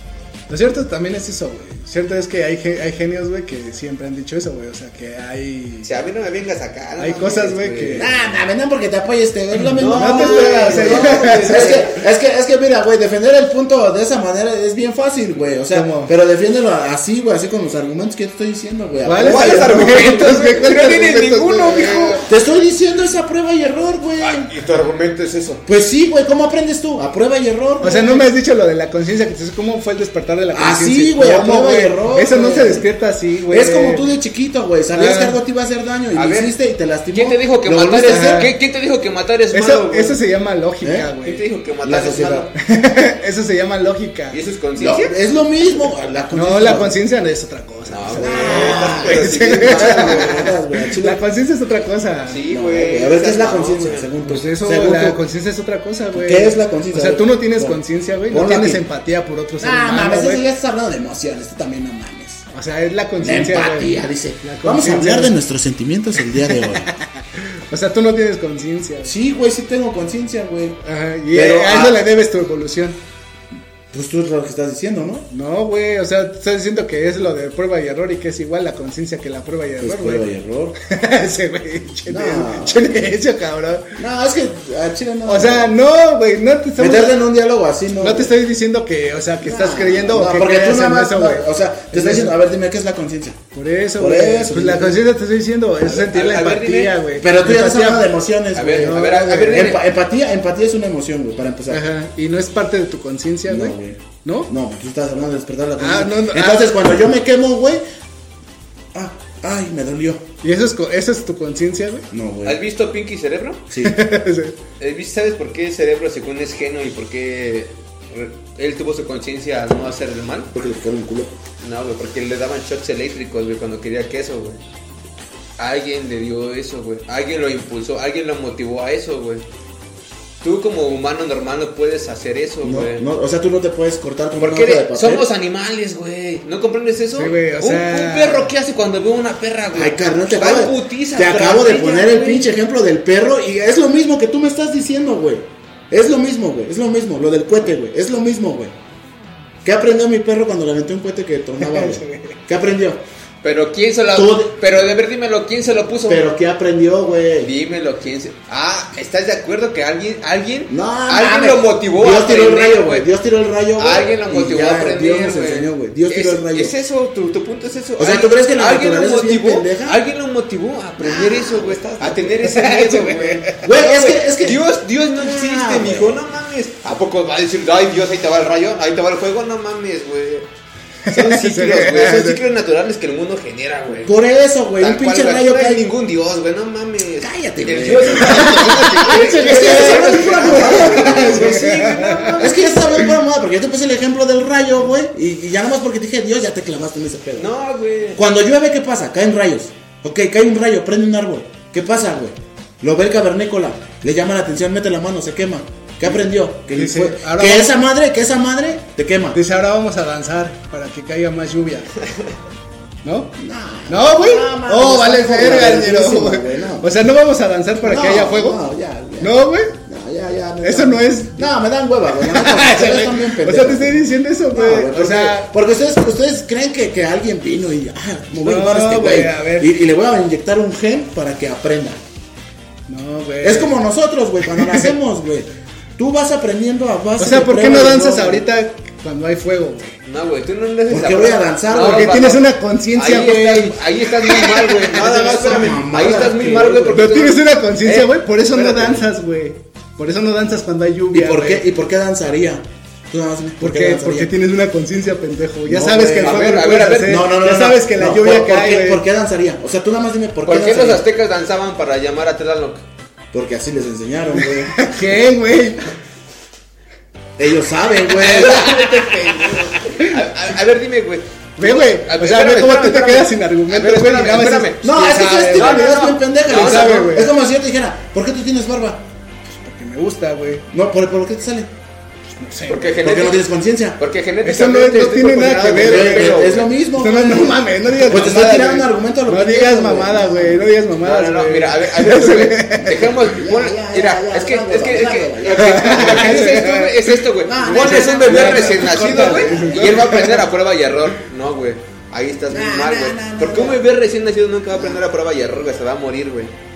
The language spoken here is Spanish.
Lo cierto también es eso, güey. Lo cierto es que hay, ge- hay genios, güey, que siempre han dicho eso, güey. O sea, que hay. O sea, a mí no me vengas acá. no Hay mames, cosas, güey, que- Nah, nah, ven, no porque te apoyes, te es lo mismo. no te güey. esperas, eh. No, güey, es, que, es, que, es que, mira, güey, defender el punto de esa manera es bien fácil, güey. O sea, ¿Cómo? pero defiéndelo así, güey, así con los argumentos que yo te estoy diciendo, güey. ¿Cuáles Apoya- argumentos, güey? No ¿Cuáles tienes argumentos, ninguno, güey? mijo. Te estoy diciendo esa prueba y error, güey. y tu argumento es eso. Pues sí, güey, ¿cómo aprendes tú? A prueba y error. O sea, no me has dicho lo de la conciencia, que dices, ¿cómo fue el despertar de la Ah, sí, conciencia? güey, a No, prueba y güey, error, Eso no güey. se despierta así, güey. Es como tú de chiquito, güey. Sabías Ah. que algo te iba a hacer daño y A lo ver, hiciste y te lastimó. ¿Quién te dijo que Lo matar volviste a es hacer. ajá. ¿Qué- ¿Quién te dijo que matar es malo, Eso, güey? eso se llama ¿Eh? lógica, güey. ¿Quién te dijo que La matar es sociedad. malo? eso se llama lógica. ¿Y eso es No, conciencia? es lo mismo. La No, la conciencia no es otra cosa. No, O sea, güey. Ah, Pero güey, sí sí. que- Mamadas, güey, al chile. la conciencia es otra cosa. Sí, No, güey. A ver, ¿qué es la No, conciencia? güey. Según tú. Pues eso, Según la tú. conciencia es otra cosa, güey. ¿Qué es la conciencia? O sea, tú no tienes Pon- conciencia, güey. No ponla tienes aquí. empatía por otros Ah, hermanos, mames, eso güey. ya estás hablando de emociones. Tú también no mames. O sea, es la La conciencia, güey. empatía, dice. La Vamos a conciencia, hablar de güey. nuestros sentimientos el día de hoy. O sea, tú no tienes conciencia. güey. Sí, güey, sí tengo conciencia, güey. Ajá, y Pero, eh, a eso ah. le debes tu evolución. Pues tú es lo que estás diciendo, ¿no? No, güey, o sea, estás diciendo que es lo de prueba y error y que es igual la conciencia que la prueba y Pues error, prueba y güey. error. Ese güey, chene, No. chene eso, cabrón. No, es que a Chile no. O sea, no, güey, no te estamos... meterte en un diálogo así, ¿no? No te güey. estoy diciendo que, o sea, que estás No, creyendo no, o que porque tú creas nada en más, eso, no, güey. o sea, te Es estoy diciendo, a eso. ver, dime, ¿qué es la conciencia? Por eso, Por güey. eso, Pues la güey. conciencia te estoy diciendo, es ver, sentir la a ver, empatía, dime. güey. Pero tú ya estás Empatía. hablando de emociones, A ver, güey. a ver, a ver, Empa- dime. empatía, empatía es una emoción, güey, para empezar. Ajá, y no es parte de tu conciencia, No, güey. güey. ¿No? No, pues tú estás hablando de despertar la Ah, conciencia. no, no, Entonces, ah. cuando yo me quemo, güey. Ah, ay, me dolió. ¿Y eso es, co- eso es tu conciencia, güey? No, ¿Has güey. visto Pinky Cerebro? Sí. Eh, ¿viste- ¿Sabes por qué el cerebro según es genio y por qué re- él tuvo su conciencia al no hacer el mal? Porque le picaron el culo. No, güey, porque le daban shocks eléctricos, güey, cuando quería queso, güey. Alguien le dio eso, güey. Alguien lo impulsó, alguien lo motivó a eso, güey. Tú como humano normal no puedes hacer eso, No, güey. no, o sea, tú no te puedes cortar con una Porque hoja de eres- papel. somos animales, güey. ¿No comprendes eso? Sí, güey, o un, sea- un perro, ¿qué hace cuando ve una perra, güey? Ay, carnal, te Va acabo, en de- putiza, te acabo de trasilla, poner el güey. pinche ejemplo del perro y es lo mismo que tú me estás diciendo, güey. Es lo mismo, güey. Es lo mismo. Lo del cohete, güey. Es lo mismo, güey. ¿Qué aprendió mi perro cuando le aventé un cohete que tornaba, güey? ¿Qué aprendió? Pero quién se lo... Tú- Pero de ver, dímelo, ¿quién se lo puso? Pero ¿qué aprendió, güey? Dímelo quién se. Ah, ¿estás de acuerdo que alguien, alguien, No, alguien mames. lo motivó Dios tiró el aprender, rayo, güey. Dios tiró el rayo, güey. Alguien lo y motivó ya a aprender, Dios nos güey. enseñó, güey. Dios Es- tiró el rayo. Es eso, tu, tu punto es eso. O sea, Al- ¿tú crees que la alguien lo naturaleza es bien motivó? pendeja? Alguien lo motivó a aprender eso, güey, estás- a tener ese miedo, güey. Güey, es No, que- es que- Dios, Dios no Ah, existe, güey. mijo, no mames. ¿A poco va a decir, ay, Dios, ahí te va el rayo, ahí te va el fuego? No mames, güey. Son ciclos, güey, son ciclos naturales que el mundo genera, güey. Por eso, güey. Tal Un pinche cual, güey, rayo no cae. hay ningún dios, güey, no mames. Cállate, El güey. dios es Es que ya sabes pura mamada, güey. Sí, güey, no, Es que ya sabes pura mamada, porque yo te puse el ejemplo del rayo, güey. Y, y ya nomás porque te dije Dios, ya te clavaste en ese pedo. No, güey. Cuando llueve, ¿qué pasa? Caen rayos. Ok, cae un rayo, prende un árbol. ¿Qué pasa, güey? Lo ve el cavernícola, le llama la atención, mete la mano, se quema. ¿Qué aprendió? Que, Dice, fue- ahora que vamos- esa madre, que esa madre te quema. Dice, ahora vamos a danzar para que caiga más lluvia. ¿No? No, güey. No, mames, oh, vale, está verga, como pero, verguísima, güey. güey, no. O sea, no vamos a danzar para que haya fuego. No, ya, ya. No, güey. No, ya, ya, neta. Eso no es- No, me dan hueva, güey. la neta, ustedes están bien o pendejos. sea, te estoy diciendo eso, No, güey. güey, o porque- sea, porque ustedes, ustedes creen que, que alguien vino y ah, me voy a No, llevar a este güey, a ver. güey. Y, y le voy a inyectar un gen para que aprenda. no, güey. Es como nosotros, güey, cuando nacemos, güey. Tú vas aprendiendo a O base sea, de ¿por qué no prueba y danzas error, ahorita cuando hay fuego? güey? No, güey, tú no le haces ¿Por qué esa- voy a danzar, güey? Porque papá. tienes una conciencia, eh, Ahí güey. estás- Ahí estás muy mal, güey. Nada más, espérame. Ahí estás muy mal, güey. porque No tú- tienes una conciencia, Eh, güey. Por eso no espérate. danzas, güey. Por eso no danzas cuando hay güey. lluvia. ¿Y por qué, güey. ¿Y por qué danzaría? Tú nada más, ¿por, ¿Por qué qué? danzaría? Porque tienes una conciencia, pendejo. Ya No, sabes güey. que el A fuego ver, lo a puedes ver, a ver. hacer. No, no, no. Ya no. sabes que la No, lluvia ¿por, cae, ¿por qué, güey. ¿Por qué danzaría? O sea, tú nada más dime por qué ¿Por qué los danzaría. aztecas danzaban para llamar a Tlaloc? Porque así les enseñaron, güey. ¿Qué, güey? Ellos saben, güey. A, a- a ver, dime, güey. Ve, güey. A ver, O sea, ve espérame, cómo tú te espérame, quedas sin espérame. argumentos, A ver, güey, espérame, llegabas y- espérame. No, es que tú sabe, es tipo no, no, ideas no. bien pendejas. ¿Quién o sea, sabe, güey? Es como si yo te dijera, ¿por qué tú tienes barba? Porque me gusta, güey. No, ¿por, por qué te sale? No sé. Porque Porque no tienes genéticamente. conciencia. Eh, Porque genéticamente. Eso no es- no estoy tiene nada que condicionado con ver, el güey. pelo, Es güey. lo mismo. No, no, no mames, no digas Pues te estoy mamada, tirando güey. un argumento a lo No pendejo, digas güey. mamada, güey. No digas No, mamada. no, no, mira, a ver, a ver, güey, dejemos, pon- ya, mira, ya, es que, ya, es que, es ya, que, ya, ya, lo que- lo que dices tú, güey, es esto, güey, No, no, pones no, un no, bebé no, recién no, nacido, corta, güey, güey. y él va a aprender a prueba y error, no, güey, ahí estás muy No, mal, no, güey, no, no, porque un no. bebé recién nacido nunca va a aprender a prueba y error, güey, se va a morir, güey,